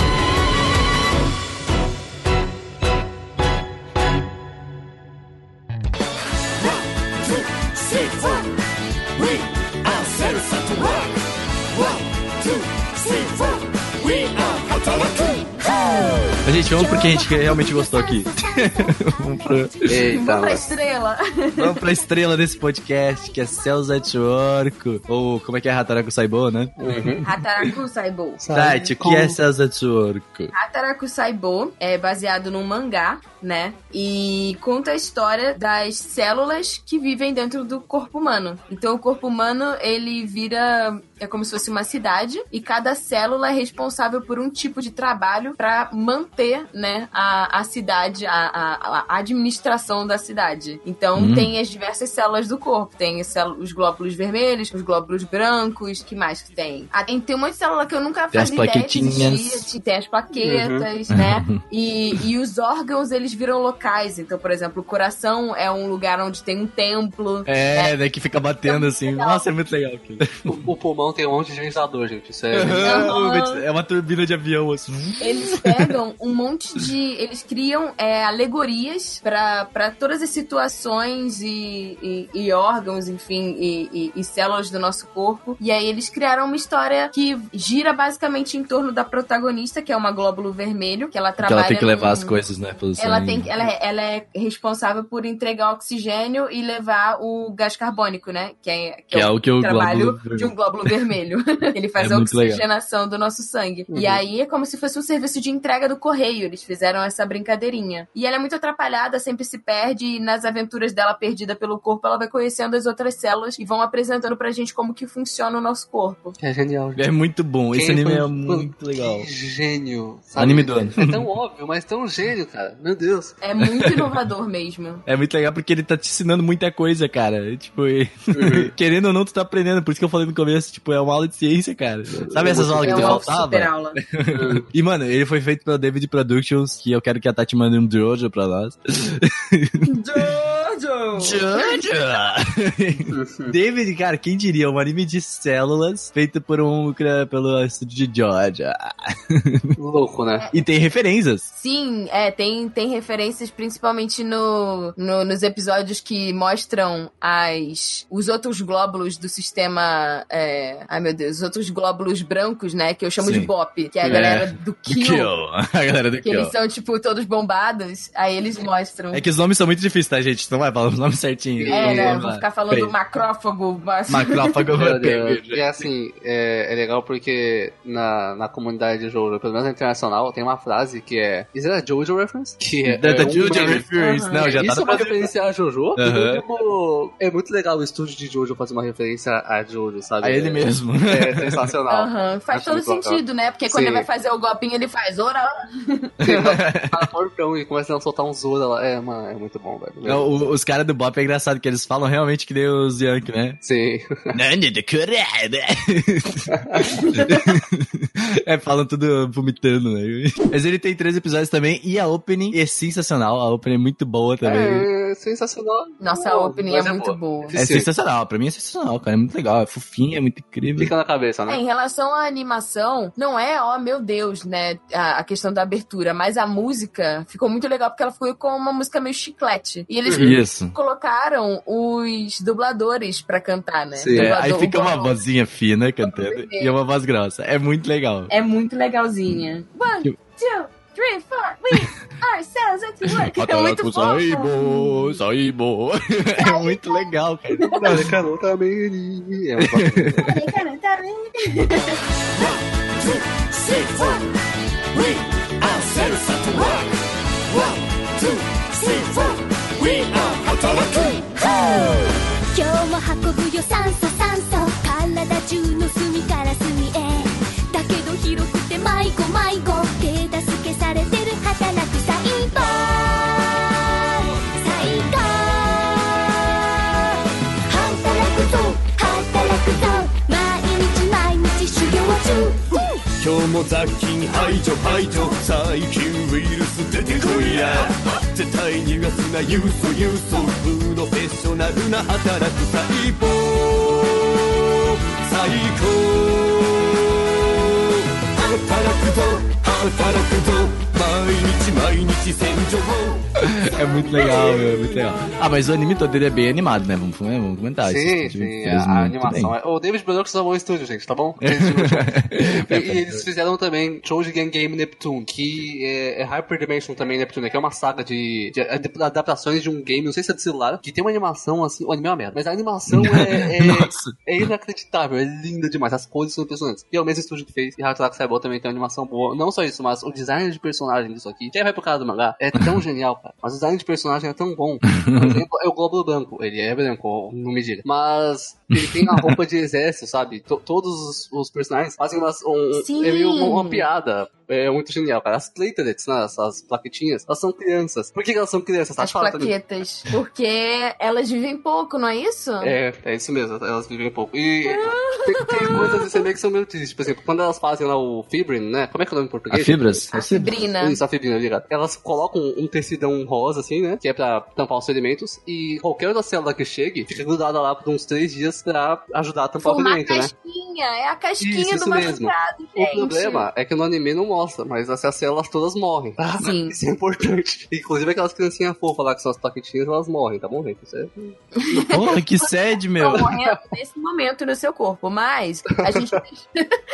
Mas, gente, vamos porque a gente realmente gostou aqui. vamos, pra, Eita, Vamos pra mas. estrela. vamos pra estrela desse podcast, que é Celso Tsuorko. Ou como é que é Hataraku Saibou, né? Hataraku Saibou. Tati, o que é Celso Tsuorko? Hataraku Saibou é baseado num mangá, né? E conta a história das células que vivem dentro do corpo humano. Então, o corpo humano, ele vira. É como se fosse uma cidade e cada célula é responsável por um tipo de trabalho pra manter, né, a, a cidade, a, a- a administração da cidade. Então Hum. tem as diversas células do corpo, tem as célu- os glóbulos vermelhos, os glóbulos brancos, que mais que tem? Ah, tem, tem um monte de célula que eu nunca Tem as fazia ideia que plaquetinhas. Uhum. existia, te- tem as plaquetas, né? E, e os órgãos, eles viram locais. Então, por exemplo, o coração é um lugar onde tem um templo. É, né? Que fica batendo assim. Nossa, é muito legal aquilo. O, o pulmão tem um monte de ventilador, gente. Isso é. Aham, É uma turbina de avião, assim. Eles pegam um um monte de. Eles criam é, alegorias pra pra todas as situações e, e- e órgãos, enfim, e, e- e células do nosso corpo. E aí eles criaram uma história que gira basicamente em torno da protagonista, que é uma glóbulo vermelho, que ela Que trabalha. ela tem que levar num- as coisas, né? pro ela, sangue. tem, que- ela, é- ela é responsável por entregar oxigênio e levar o gás carbônico, né? Que é, Que é o que eu trabalho glóbulo- de um glóbulo vermelho. Ele faz É a muito legal. oxigenação do nosso sangue. Uhum. E aí é como se fosse um serviço de entrega do correio. Eles fizeram essa brincadeirinha. E ela é muito atrapalhada, sempre se perde. E nas aventuras dela perdida pelo corpo, ela vai conhecendo as outras células e vão apresentando pra gente como que funciona o nosso corpo. É genial. É muito bom. Esse Quem anime é foi- muito legal. Que gênio. sabe? Anime do ano. É tão óbvio, mas tão gênio, cara. Meu Deus. É muito inovador mesmo. É muito legal porque ele tá te ensinando muita coisa, cara. Tipo, e- querendo ou não, tu tá aprendendo. Por isso que eu falei no começo, tipo, é uma aula de ciência, cara. Sabe essas aulas que é tu uma faltava? super aula. E, mano, ele foi feito pela David Productions, que eu quero que a Tati mande um Jojo pra nós. Jojo! Jojo! David, cara, quem diria? Um anime de células feito por um cra- pelo estúdio de Georgia. Louco, né? E tem referências. Sim, é, tem, tem referências principalmente no, no- nos episódios que mostram as, os outros glóbulos do sistema. É, ai meu Deus, os outros glóbulos brancos, né? Que eu chamo Sim. de BOP, que é a É. galera do Kill. A galera do Que Kill. eles são, tipo, todos bombados. Aí eles mostram. É que os nomes são muito difíceis, tá, gente? Não vai falar os nomes certinhos. É, né? Vamos eu Vou lá. ficar assim. falando Peraí. macrófago, mas. Macrófago. Meu Deus. E assim, é, é legal porque na, na comunidade de Jojo, pelo menos na internacional, tem uma frase que é. Isso é Jojo reference? Que é. Da é, da um Jojo meme. Reference. Não, já tá Isso no é uma Brasil. referência a Jojo? Aham. Tipo, é muito legal o estúdio de Jojo fazer uma referência a Jojo, sabe? A ele É- mesmo. É sensacional. Aham, Faz Acho todo muito legal. sentido, né? Porque quando Sim. ele vai fazer o golpinho, ele faz. Ora, Fala portão e começa a soltar um Zora lá. É, mano, é muito bom, velho. Não, o- os caras do Bop é engraçado que eles falam realmente que nem os Yankee, né? Sim. Nani do curado. é, falam tudo vomitando, né? Mas ele tem três episódios também e a opening é sensacional. A opening é muito boa também. É sensacional. Nossa, a Boa, opening é mas muito boa. É sensacional, pra mim é sensacional, cara. É muito legal, é fofinho, é muito incrível. Fica na cabeça, É, né? em relação à animação, não é, ó, meu Deus, né, a, a questão da abertura, mas a música ficou muito legal porque ela ficou com uma música meio chiclete. E eles Isso. colocaram os dubladores pra cantar, né? Sim. É, Dublador- aí fica o uma Bono. vozinha fina cantando e uma voz grossa. É muito legal. É muito legalzinha. One, Eu- two, three, four, we are cells at work. É muito fofo. Saíbo, saíbo. É muito legal, cara. É um bagulho. 今日も運ぶよ酸素酸素体中の隅から隅へだけど広くて迷子迷子手助けされてる働く細胞最高働くぞ働くぞ毎日毎日修行中今日も雑菌排除排除細菌ウイルス出てこいや絶対逃がすなユーソユーソプロフェッショナルな働く細胞最高働くぞ働くぞ毎日毎日洗浄を É muito legal, meu, é muito legal. Ah, mas o anime todo dele é bem animado, né? Vamos, vamos comentar. assim, tipo, Sim, sim, a, né? a animação. é- O David Brooks amou o estúdio, gente, tá bom? e, e eles fizeram também Chojigan Game Neptune, que é, é Hyper Dimension também Neptune, né, que é uma saga de, de adap- adaptações de um game, não sei se é de celular, que tem uma animação assim, o anime é uma merda, mas a animação é, é- Nossa. é inacreditável, é linda demais, as cores são impressionantes. E é o mesmo estúdio que fez, e Hataraku Saibou também tem uma animação boa, não só isso, mas o design de personagem disso aqui, já vai pro cara do mangá, é tão genial, cara, mas o design de personagem é tão bom. Por exemplo, é o Globo Branco, ele é branco, não me diga, mas ele tem a roupa de exército, sabe? To- todos os, os personagens fazem umas, um, Sim. é meio uma, uma piada. É muito genial, cara. As platelets, né? Essas plaquetinhas, elas são crianças. Por que que elas são crianças? Tá As falando também. plaquetas. Porque elas vivem pouco, não é isso? É, é isso mesmo, elas vivem pouco. E Ah. tem, tem coisas desse anime que são meio tristes. Por exemplo, quando elas fazem lá o fibrin, né? Como é que é o nome em A português? fibras? A fibrina. Isso, a fibrina, ligado? Elas colocam um tecidão rosa, assim, né? Que é pra tampar os ferimentos. E qualquer outra célula que chegue, fica grudada lá por uns três dias pra ajudar a tampar o Formar ferimento, né? casquinha. casquinha, é a casquinha Isso, do isso mesmo. machucado, O gente. problema é que no anime não mostra, mas as as células todas morrem. tá? Sim. Isso é importante. Inclusive aquelas criancinhas fofas lá que são as plaquetinhas, elas morrem, tá bom, gente? Isso é- Porra, que sede, meu. Estão Tá morrendo nesse momento no seu corpo, mas a gente